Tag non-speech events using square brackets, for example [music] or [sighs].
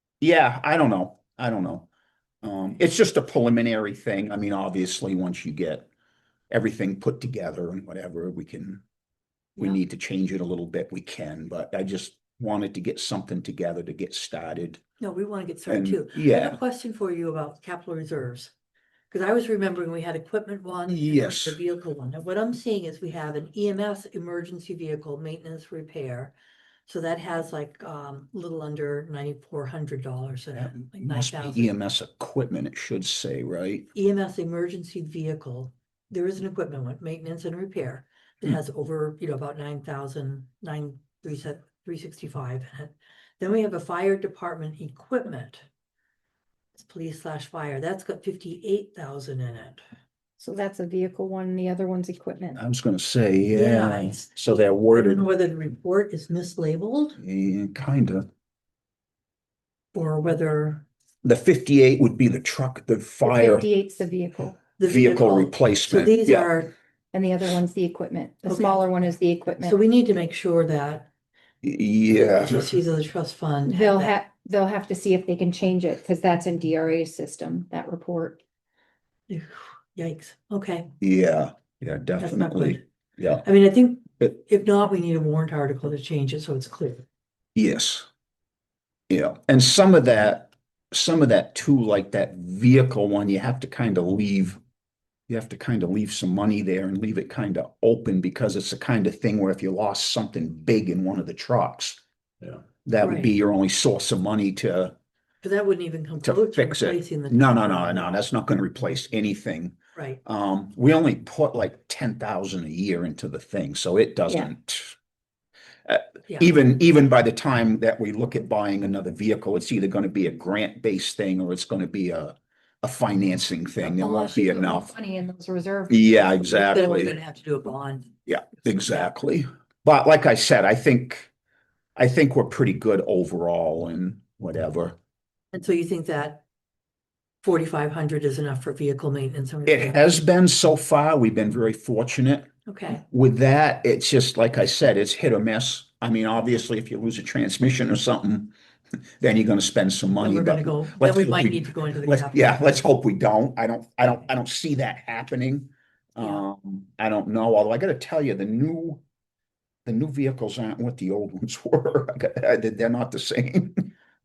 yeah, I don't know. I don't know. Um, it's just a preliminary thing. I mean, obviously, once you get everything put together and whatever, we can, we Yeah. need to change it a little bit, we can, but I just wanted to get something together to get started. No, we want to get started And too. I have yeah, a question for you about capital reserves. Because I was remembering we had equipment one. and we had Yes. The vehicle one. Now, what I'm seeing is we have an EMS emergency vehicle maintenance repair. So that has like um a little under ninety-four hundred dollars in it, that like nine must thousand. be EMS equipment, it should say, right? EMS E emergency vehicle, there is an equipment one, maintenance and repair, that Hmm. has over, you know, about nine thousand, nine, three set, three sixty-five in it. Then we have a fire department equipment. It's police slash fire, that's got fifty-eight thousand in it. So that's a vehicle one, and the other one's equipment. I was gonna say, Yeah, yeah, it's- so they're I don't worded, know whether the report is mislabeled eh, kinda. or whether The fifty-eight would be the truck, the fire Fifty-eight's the vehicle the vehicle vehicle. So replacement. these Yeah. are, and the other one's the equipment. The Okay. smaller one is the so equipment. we need to make sure that Yeah, trustees of the trust fund. have They'll that. have, they'll have to see if they can change it because that's in DRA's system, that report. [sighs] Yikes, okay, yeah, yeah, that's not definitely. good. Yeah, I mean, I think But- if not, we need a warrant article to change it so it's clear. yes. Yeah, and some of that, some of that too, like that vehicle one, you have to kind of leave. You have to kind of leave some money there and leave it kind of open because it's the kind of thing where if you lost something big in one of the trucks. Yeah. That would be Right. your only source of money to, But that wouldn't even come To close to fix it. replacing the. no, no, no, no, that's not gonna replace anything. Right, Um, we only put like ten thousand a year into the thing, so it doesn't. yeah. even even by the time that we look at buying another vehicle, it's either going to be a grant-based thing or it's going to be a a financing thing. There won't Unless you be put more enough. Money in those reserve. Yeah, Then we're exactly, gonna have to do a bond. Yeah, exactly. But like I said, I think I think we're pretty good overall and whatever. And so you think that forty-five hundred is enough for vehicle maintenance? and It repair? has been so far. We've been very fortunate. Okay, With that, it's just like I said, it's hit or miss. I mean, obviously, if you lose a transmission or something, [laughs] then you're going to spend some then money. we're gonna But go, then let's we hope might we- need to go into the. Let's, capital. yeah, let's hope we don't. I don't, I don't, I don't see that happening. Yeah. Um, I don't know, although I gotta tell you, the new, the new vehicles aren't what the old ones [laughs] were. I got- I- They're not the same.